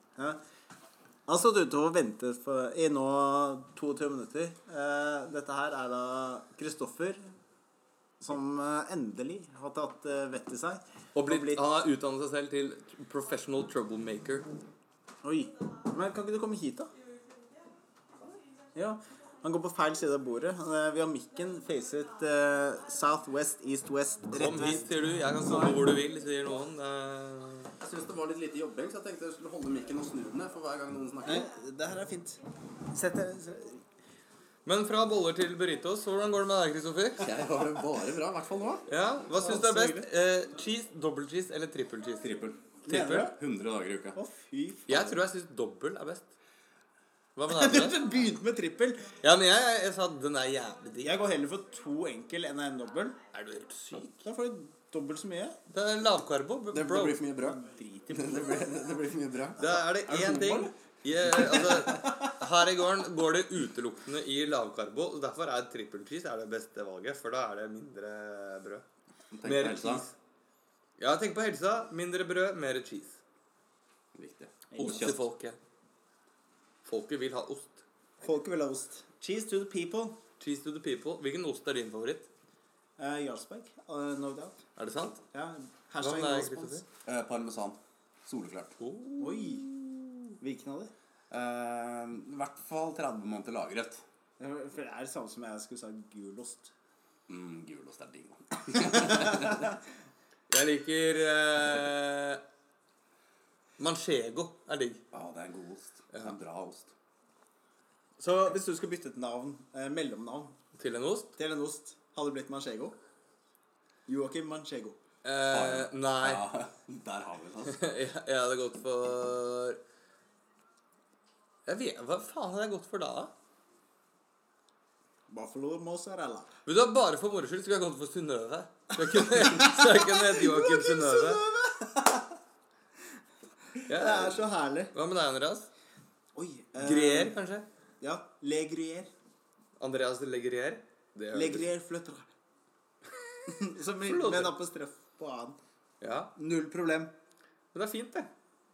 ja. Han har stått ute og ventet for, i nå 22 minutter. Eh, dette her er da Kristoffer, som eh, endelig har tatt eh, vett i seg. Og blitt, han har utdannet seg selv til professional troublemaker. Oi. Men kan ikke du komme hit, da? Ja. Han går på feil side av bordet. Eh, Vi har mikken facet eh, south, west, east, west, Kom rett hit, vest. sier du. Jeg kan sove hvor du vil, sier noen. Eh, Jeg syns det var litt lite jobbing, så jeg tenkte jeg skulle holde mikken og snu den ned for hver gang noen snakker. Nei, det her er fint. Sett deg Men fra boller til burritos, hvordan går det med deg, Kristoffer? Jeg har det bare bra, i hvert fall nå. Ja, Hva syns du er best? Eh, cheese, dobbel cheese eller trippel cheese? Trippel. Trippel? 100 dager i uka. Å, fy faen. Jeg tror jeg syns dobbel er best. Hva med deg? Andreas? Du begynte med trippel. Ja, men jeg, jeg, jeg sa den er jævlig digg. Jeg går heller for to enkel enn en dobbel. Er du helt syk? Da får du dobbelt så mye. Det er lavkarbo, Det, bro. det blir for mye bra. Drit i Det blir, det blir for mye bra. Da er det det én ting fotball? Jeg- altså, Her i gården går det utelukkende i lavkarbo. og Derfor er trippel cheese er det beste valget, for da er det mindre brød. Tenk på Mer helsa. cheese. Ja, tenk på helsa. Mindre brød, mer cheese. Viktig. Ost til folket. Folket vil ha ost. Folket vil ha ost. Cheese to the people. Cheese to the people. Hvilken ost er din favoritt? Eh, Jarlsberg. eh, no doubt. Er det sant? Ja. Hva Hashtag med deg, Jarlsberg. Kristoffer? Eh, parmesan. Soleklart. Oh. Oi. Hvilken av de? Eh, I hvert fall 30 måneder lagret. For det er det samme som jeg skulle sagt gulost. Mm, Gulost er digg, da. Jeg liker eh, Manchego er digg. Ja, det er en god ost. Det er en bra ost. Så hvis du skulle bytte et navn, eh, mellomnavn, Til en ost? til en ost, hadde det blitt manchego? Joakim Manchego. Eh, nei. Ja, der har vi det, altså. Jeg jeg hadde gått for jeg vet, Hva faen hadde jeg gått for da? da? Buffalo mozzarella. Vet du, hva, Bare for moro skyld skulle jeg gått for Synnøve. Så jeg kunne så jeg kunne hete Joakim Synnøve. Det Ja. er så herlig. Hva med deg, Andreas? Oi. eh, Grier, kanskje? Ja. Le Gruyère. Andreas Legrier? Det Le høres- Gruyère fløtter. Som i- Fløtter. med en apostreff på annen. Ja. Null problem. Men det er fint, det.